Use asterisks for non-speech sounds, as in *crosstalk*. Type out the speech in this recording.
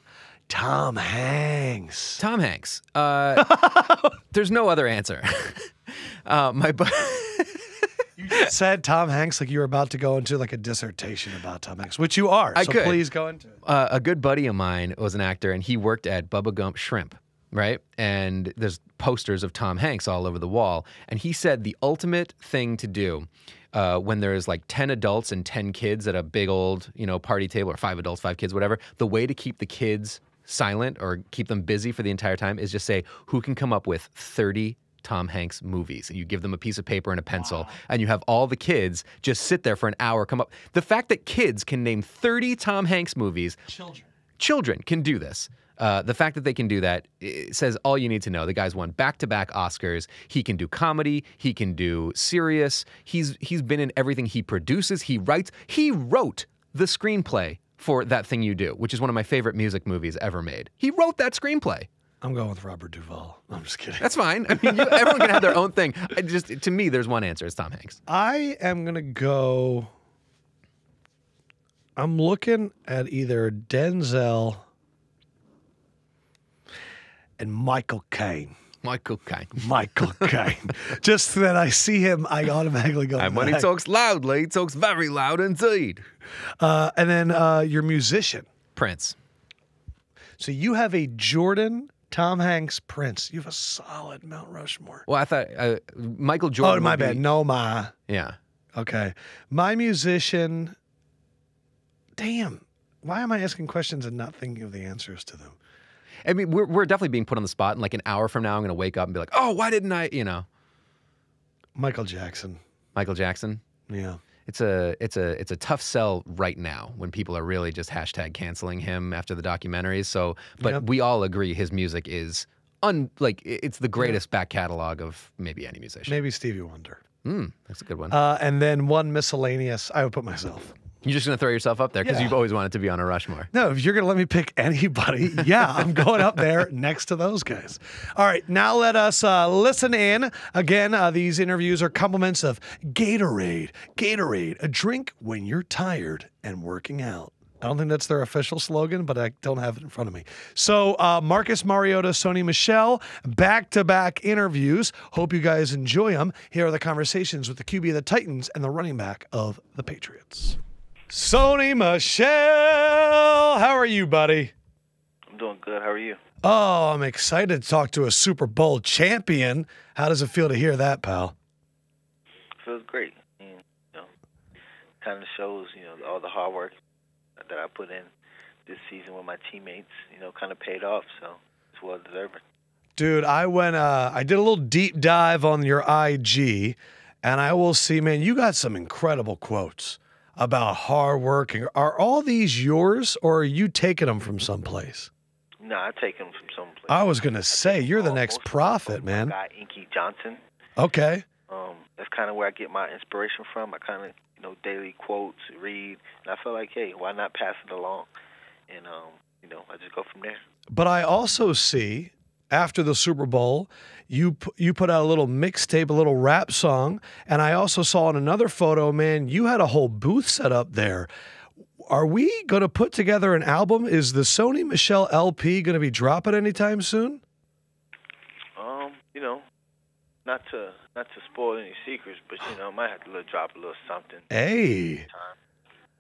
Tom Hanks. Tom Hanks. Uh, *laughs* there's no other answer. *laughs* uh, my bu- *laughs* said Tom Hanks like you were about to go into like a dissertation about Tom Hanks, which you are. I so could. please go into it. uh, a good buddy of mine was an actor, and he worked at Bubba Gump Shrimp, right? And there's posters of Tom Hanks all over the wall. And he said the ultimate thing to do uh, when there's like 10 adults and 10 kids at a big old, you know, party table, or five adults, five kids, whatever, the way to keep the kids silent or keep them busy for the entire time is just say, who can come up with 30 Tom Hanks movies. And you give them a piece of paper and a pencil, and you have all the kids just sit there for an hour, come up. The fact that kids can name 30 Tom Hanks movies, Children. children can do this. Uh, the fact that they can do that says all you need to know. The guy's won back-to-back Oscars. He can do comedy. He can do serious. He's he's been in everything. He produces. He writes. He wrote the screenplay for that thing you do, which is one of my favorite music movies ever made. He wrote that screenplay. I'm going with Robert Duvall. I'm just kidding. That's fine. I mean, you, everyone can have their own thing. I just to me, there's one answer. It's Tom Hanks. I am going to go. I'm looking at either Denzel and Michael Caine. Michael Caine. Michael *laughs* Caine. Just that I see him, I automatically go. And when he talks loudly, he talks very loud indeed. uh, and then uh, your musician. Prince. So you have a Jordan, Tom Hanks, Prince. You have a solid Mount Rushmore. Well, I thought uh, Michael Jordan. Oh, my would be- bad. No, my. Yeah. Okay. My musician. Damn. Why am I asking questions and not thinking of the answers to them? I mean, we're, we're definitely being put on the spot. And like an hour from now, I'm going to wake up and be like, oh, why didn't I, you know, Michael Jackson. Michael Jackson? Yeah. It's a it's a it's a tough sell right now when people are really just hashtag canceling him after the documentaries. So, but Yep. we all agree his music is un like it's the greatest back catalog of maybe any musician. Maybe Stevie Wonder. Mm, that's a good one. Uh, and then one miscellaneous. I would put myself. You're just gonna throw yourself up there because yeah. you've always wanted to be on a Rushmore. No, if you're going to let me pick anybody, *laughs* yeah, I'm going up there next to those guys. All right, now let us uh, listen in. Again, uh, these interviews are compliments of Gatorade. Gatorade, a drink when you're tired and working out. I don't think that's their official slogan, but I don't have it in front of me. So, uh, Marcus Mariota, Sony Michel, back to back interviews. Hope you guys enjoy them. Here are the conversations with the QB of the Titans and the running back of the Patriots. Sony Michel, how are you, buddy? I'm doing good. How are you? Oh, I'm excited to talk to a Super Bowl champion. How does it feel to hear that, pal? Feels great. And, you know, kind of shows, you know, all the hard work that I put in this season with my teammates, you know, kind of paid off. So it's well deserving. Dude, I went uh I did a little deep dive on your IG and I will see, man, you got some incredible quotes about hard work. Are all these yours or are you taking them from someplace? No, I take them from someplace. I was gonna say you're the next most of them prophet, man. Guy Inky Johnson. Okay. Um, that's kind of where I get my inspiration from. I kind of, you know, daily quotes, read, and I feel like, hey, why not pass it along? And um, you know, I just go from there. But I also see after the Super Bowl, you you put out a little mixtape, a little rap song, and I also saw in another photo, man, you had a whole booth set up there. Are we going to put together an album? Is the Sony Michel LP going to be dropping anytime soon? Um, you know, not to not to spoil any secrets, but you know, I might have to drop a little something. Hey.